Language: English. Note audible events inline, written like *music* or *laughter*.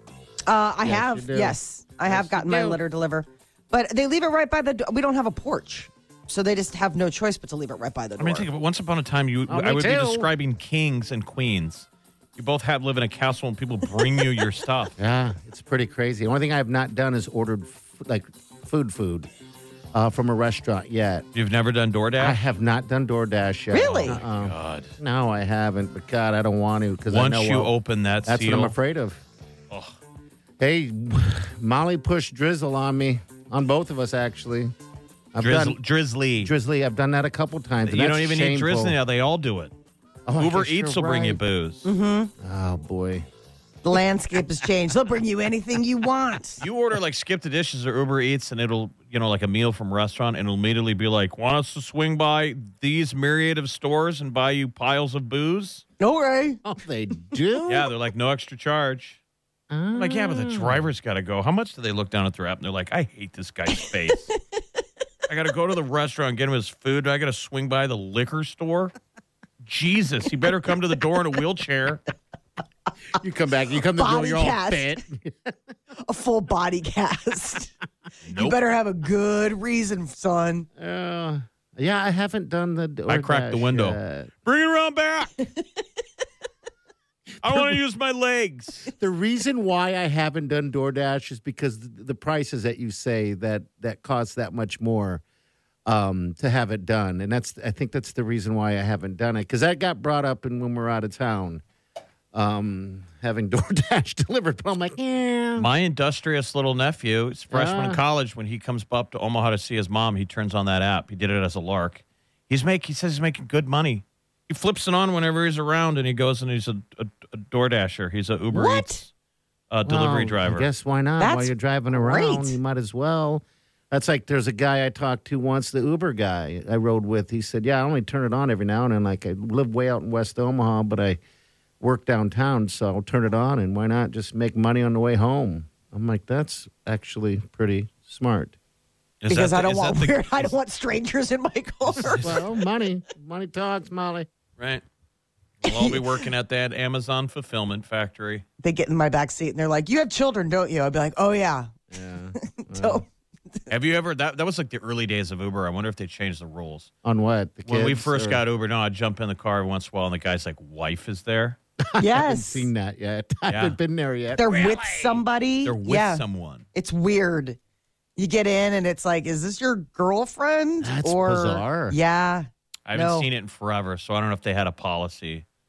Uh, I Yes, have. you do. Yes, I have you gotten my do. litter delivered, but they leave it right by the. Do- we don't have a porch, so they just have no choice but to leave it right by the I door. mean, think of it. Once upon a time, you Oh, me I would be too. describing kings and queens. You both have live in a castle, and people bring you *laughs* your stuff. Yeah, it's pretty crazy. The only thing I have not done is ordered f- like food, food uh, from a restaurant yet. You've never done DoorDash. I have not done DoorDash yet. Really? Uh-uh. God. No, I haven't. But God, I don't want to because Once I know you I'll- open that That's seal, what I'm afraid of. Hey, Molly pushed drizzle on me, on both of us actually. I've Drizzle, done drizzly. drizzly. I've done that a couple times. and you that's don't even need shameful. drizzly now; they all do it. Oh, I Uber guess you're Eats will bring you right. booze. Oh boy. the landscape has changed. They'll bring you anything you *laughs* want. You order like skip the dishes or Uber Eats, and it'll you know like a meal from a restaurant, and it'll immediately be like, "Want us to swing by these myriad of stores and buy you piles of booze?" No way. Oh, they do. Yeah, they're like, "No extra charge." I'm Like, yeah, but Ah. the driver's got to go. How much do they look down at their app and they're like, "I hate this *laughs* guy's face." I got to go to the restaurant and get him his food. I got to swing by the liquor store. Jesus, he better come to the door in a wheelchair. You come back. You come to the door. Body You're all cast. fit. A full body *laughs* cast. *laughs* You Nope. better have a good reason, son. Uh, yeah, I haven't done the. I cracked the DoorDash window. yet. Bring it *laughs* around back. I want to use my legs. The reason why I haven't done DoorDash is because th- the prices that you say that that cost that much more um, to have it done, and that's I think that's the reason why I haven't done it because that got brought up in when we're out of town, um, having *laughs* DoorDash delivered. But I'm like, yeah, My industrious little nephew, he's a freshman in Ah. college, when he comes up to Omaha to see his mom, he turns on that app. He did it as a lark. He's make he says he's making good money. He flips it on whenever he's around, and he goes and he's a, a, a DoorDasher. He's a Uber What? Eats uh, delivery Well, driver. I guess why not? While That's you're driving around, great. you might as well. That's like there's a guy I talked to once, the Uber guy I rode with. He said, "Yeah, I only turn it on every now and then. Like I live way out in West Omaha, but I work downtown, so I'll turn it on. And why not just make money on the way home?" I'm like, "That's actually pretty smart." Is because that I the- don't is want that the- weird. *laughs* I don't want strangers in my car. well, money, money talks, Molly. right. We'll all be working at that Amazon fulfillment factory. *laughs* they get in my back seat and they're like, "You have children, don't you?" I'd be like, "Oh yeah." Oh. Oh, *laughs* Don't- Have you ever that that was like the early days of Uber? I wonder if they changed the rules. On what? The When we kids first or- got Uber, no, I'd jump in the car every once in a while, and the guy's like, wife is there. yes. seen that yet? *laughs* I Yeah. haven't been there yet. They're with somebody. They're with yeah. someone. It's weird. You get in and it's like, "Is this your girlfriend?" That's or bizarre. Yeah. I haven't No. seen it in forever, so I don't know if they had a policy,